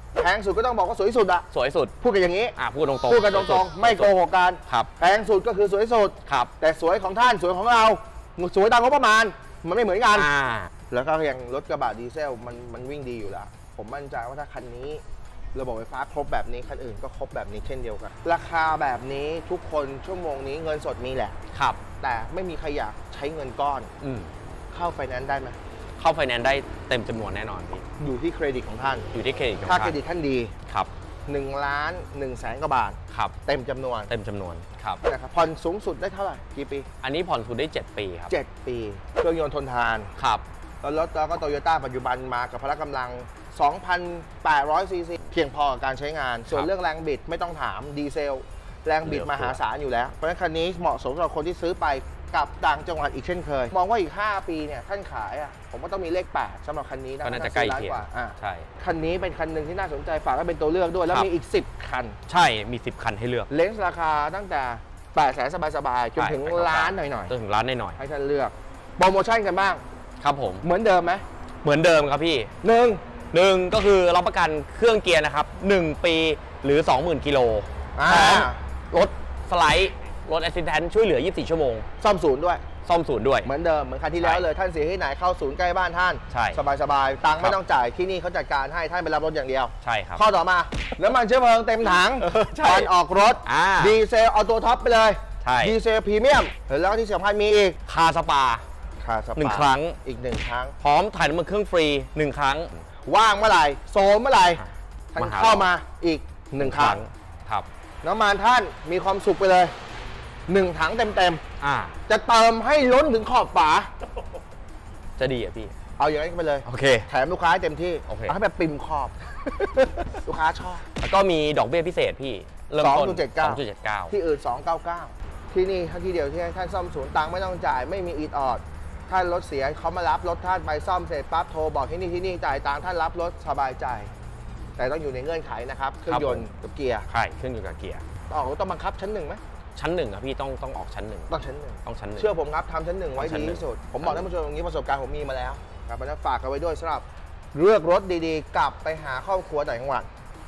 แพงสุดก็ต้องบอกว่าสวยสุดอะสวยสุด พูดกันอย่างนี้อะพูดตรงๆพูดกันตรงๆไม่โกหกกันครับแพงสุดก็คือสวยสุดครับแต่สวยของท่านสวยของเราสวยตามงบประมาณ มันไม่เหมือนกัน อ่า แล้วก็อย่างรถกระบะดีเซลมันมันวิ่งดีอยู่แล้ว ผมมั่นใจว่าถ้าคันนี้ ระบบไฟฟ้าครบแบบนี้ คันอื่นก็ครบแบบนี้เช่นเดียวกัน ราคาแบบนี้ทุกคนชั่วโมงนี้เงินสดมีแหละ ครับ แต่ไม่มีใครอยากใช้เงินก้อน อืม เข้าไฟแนนซ์ได้ไหมเข้าไฟแนนซ์ได้เต็มจำนวนแน่นอนพี่ อยู่ที่เครดิตของท่าน อยู่ที่เครดิตของถ้าท่เครดิตท่านดี ครับ 1ล้าน1แสนกว่าบาท ครับ เต็มจำนวนเต็มจำนวนครับ นะครับผ่อนสูงสุดได้เท่าไหร่กี่ปี อันนี้ผ่อนทุนได้ 7 ปีครับ 7 ปีเครื่องยนต์ทนทาน ครับ แล้วรถแล้วก็โตโยต้าปัจจุบันมากับพละกำลัง 2,800ซีซีเพียงพอกับการใช้งาน ส่วนครับเรื่องแรงบิดไม่ต้องถามดีเซล แรงบิดเร็วมหาศาลอยู่แล้ว เพราะฉะนั้นคันนี้เหมาะสมสำหรับคนที่ซื้อไป กับต่างจังหวัดอีกเช่นเคย มองว่าอีก 5 ปีเนี่ยท่านขายอะผมว่าต้องมีเลข 8สำหรับคันนี้นะก็น่าจะใกล้ซื้อเคียงว่าอะใช่ คันนี้เป็นคันหนึ่งที่น่าสนใจฝากไว้เป็นตัวเลือกด้วย แล้วครับ มีอีก 10 คัน ใช่มี 10 คันให้เลือก เลนส์ราคาตั้งแต่8แสนสบายๆ จนถึงใช่ล้านหน่อยจนถึงร้านหน่อยๆ ให้ท่านเลือก โปรโมชั่นกันบ้าง ๆครับผม เหมือนเดิมไหมเหมือนเดิมครับพี่หนึ่งหนึ่งก็คือรับประกันเครื่องเกียร์นะครับ 1 ปีหรือ 20,000 กิโลอ่าพร้อมรถสไลด์ รถแอสซิสแตนช่วยเหลือ 24 ชั่วโมง ซ่อมศูนย์ด้วย ซ่อมศูนย์ด้วย เหมือนเดิม เหมือนคันที่แล้วใช่เลย ท่านเสียที่ไหนเข้าศูนย์ใกล้บ้านท่าน ใช่ สบายๆ ตังค์ครัไม่บต้องจ่าย ที่นี่เขาจัดการให้ ท่านไปรับรถอย่างเดียว ใช่ครับ ข้อต่อมา น้ำมันเชื้อเพลิงเต็มถังเออใช่ตอนออกรถอ่าดีเซลเอาตัวท็อปไปเลย ใช่ ดีเซลพรีเมียม แล้วก็ที่สำคัญมีอีก คาสปาค่าสปาหนึ่งครั้ง อีกหนึ่งครั้ง พร้อมถ่ายน้ำมันเครื่องฟรี1ครั้ง ว่างเมื่อไหร่ โซมเมื่อไหร่ท่านมาหาเข้ามาอีกหนึ่งครั้ง ครับ น้ำมันท่านมีความสุขไปเลย หนึ่งถังเต็มอ่า ๆ จะเติมให้ล้นถึงขอบฝา จะดีอะพี่ เอาอย่างนั้นไปเลย โอเค แถมลูกค้าให้เต็มที่โอเคาให้แบบปิ่มขอบ ลูกค้าชอบ แล้วก็มีดอกเบี้ยพิเศษพี่ เริ่มต้น2.79 2.79ที่อื่น 299 ที่นี่ท่านที่เดียวที่ให้ท่านซ่อมศูนย์ตังค์ไม่ต้องจ่าย ไม่มีอีดออด ท่านรถเสียเขามารับรถท่านไปซ่อมเสร็จปั๊บโทรบอกที่นี่ที่นี่จ่ายตังค์ท่านรับรถสบายใจ แต่ต้องอยู่ในเงื่อนไขนะครับ เครื่องยนต์กับเกียร์ใช่ขึ้นอยู่กับเกียร์ ออกรถต้องบังคับชั้นหนึ่งไหม ชั้นหนึ่งอะพี่ต้องต้องออกชั้นหนึ่งต้องชั้นหนึ่งต้องชั้นหนึ่งเชื่อผมครับทำชั้นหนึ่งไว้ชั้นดีหนึ่งที่สุด ผมบอกท่านผู้ชมอย่างนี้ประสบการณ์ผมมีมาแล้วครับเพราะฉะนั้นฝากกันไว้ด้วยสำหรับเลือกรถดีๆ กลับไปหาครอบครัวต่างจังหวัด